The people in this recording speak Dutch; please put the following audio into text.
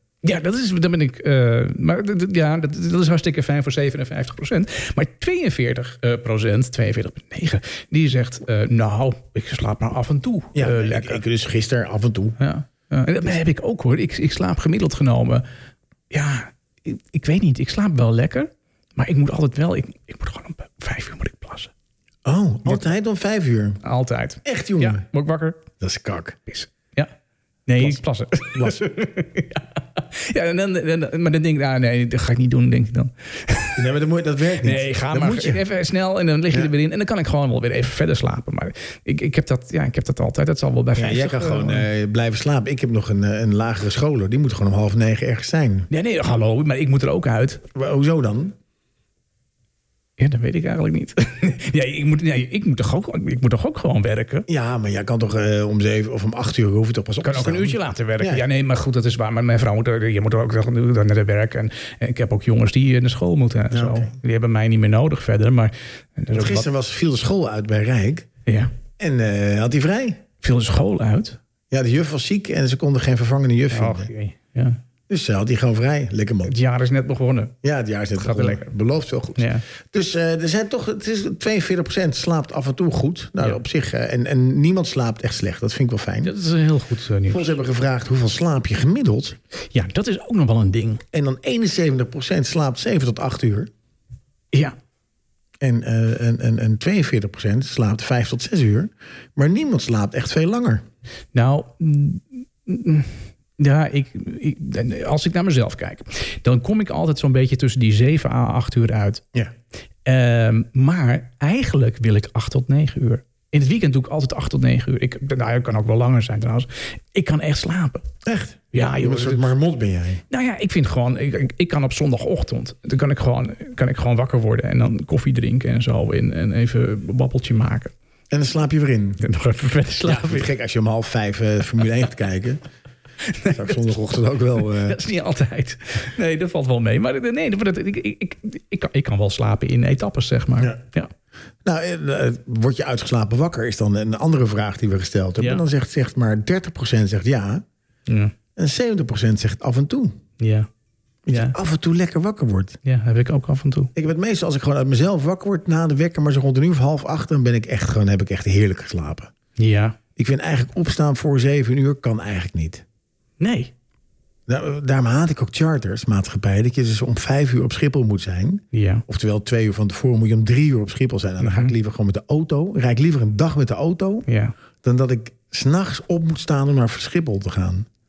Ja, dat is, dan ben ik. eh, maar d- d- ja, dat, dat is hartstikke fijn voor 57 Maar 42 eh, procent, 42,9, die zegt: eh, Nou, ik slaap maar af en toe. Ja, eh, ik- lekker. Ik, dus gisteren af en toe. ja, ja. En dat heb ik ook hoor. Ik, ik slaap gemiddeld genomen. Ja, ik, ik weet niet. Ik slaap wel lekker. Maar ik moet altijd wel. Ik, ik moet gewoon om vijf uur moet ik plassen. Oh, altijd om vijf uur. Altijd. Echt, jongen. Ja, word ik wakker. Dat is kak. Pissen. Ja. Nee, ik plassen. Was- Ja, en dan, dan- maar dan denk ik, ah, nee, dat ga ik niet doen, denk ik dan. Nee, maar dat, moet, dat werkt niet. Nee, ga Dat maar moet je. even snel en dan lig je Ja. er weer in. En dan kan ik gewoon wel weer even verder slapen. Maar ik, ik, heb, dat, ja, ik heb dat altijd. Dat zal wel bij Ja, 50. jij kan eh, gewoon eh, blijven slapen. Ik heb nog een, eh, een lagere scholer. Die moet gewoon om half negen ergens zijn. Nee, nee, hallo, maar ik moet er ook uit. Maar hoezo dan? Ja, dat weet ik eigenlijk niet. ja, ik moet, nee, ik, moet toch ook, ik moet toch ook gewoon werken? Ja, maar jij kan toch eh, om zeven of om acht uur hoef je toch pas op Ik kan te ook een staan? uurtje later werken. Ja. Ja. nee, maar goed, dat is waar. Maar mijn vrouw moet, er- je moet er ook nog naar de werk. En, en ik heb ook jongens die eh, naar school moeten en zo. oké. Die hebben mij niet meer nodig verder. Maar en dat is Want ook wat- gisteren was, viel de school uit bij Rijk. ja, En eh, had hij vrij. viel de school uit. Ja, de juf was ziek en ze konden geen vervangende juf Och, vinden. jee. ja. Dus ze had hij gewoon vrij. Lekker man. Het jaar is net begonnen. Ja, het jaar is net Gaat weer begonnen. lekker. Belooft wel goed. Ja. Dus eh, er zijn toch, het is 42% slaapt af en toe goed. Nou, Ja. op zich. eh, en, en niemand slaapt echt slecht. Dat vind ik wel fijn. Dat is heel goed eh, nieuws. Ons hebben gevraagd hoeveel slaap je gemiddeld. Ja, dat is ook nog wel een ding. En dan 71% slaapt 7 tot 8 uur. Ja, En, eh, en, en, en 42% slaapt 5 tot 6 uur. Maar niemand slaapt echt veel langer. Nou, mm, mm, ja, ik, ik, als ik naar mezelf kijk, dan kom ik altijd zo'n beetje tussen die 7 à 8 uur uit. Ja. Ehm, maar eigenlijk wil ik 8 tot 9 uur. In het weekend doe ik altijd 8 tot 9 uur. Ik, nou, het kan ook wel langer zijn trouwens. Ik kan echt slapen. Echt? Ja, Een soort joh. marmot ben jij. Nou ja, ik vind gewoon, ik, ik- ik kan op zondagochtend, dan kan ik, gewoon, kan ik gewoon wakker worden en dan koffie drinken en zo. En, en even een babbeltje maken. En dan slaap je weer in. En nog even verder Ja, slapen. vind ik gek als je om half vijf eh, Formule 1 gaat kijken. Dat zou ik zondagochtend ook wel... eh, Dat is niet altijd. Nee, dat valt wel mee. Maar eh, nee, maar dat, ik, ik, ik, ik, kan, ik kan wel slapen in etappes, zeg maar. Ja. Ja. Nou, eh, eh, word je uitgeslapen wakker is dan een andere vraag die we gesteld hebben. Ja. En dan zegt, zegt maar 30% zegt ja. Ja. En 70% zegt af en toe. Ja. Dat Ja. je af en toe lekker wakker wordt. ja, heb ik ook af en toe. Ik heb het meestal als ik gewoon uit mezelf wakker word na de wekker, maar zo rond een uur of half acht, dan ben ik echt gewoon, heb ik echt heerlijk geslapen. Ja. Ik vind eigenlijk opstaan voor zeven uur kan eigenlijk niet. Nee. Nou, eh, daarom haat ik ook charters, maatschappij, dat je dus om vijf uur op Schiphol moet zijn. Ja. Oftewel twee uur van tevoren moet je om drie uur op Schiphol zijn. En dan ga ik liever gewoon met de auto. Rijd ik liever een dag met de auto Ja. dan dat ik s'nachts op moet staan om naar Schiphol te gaan.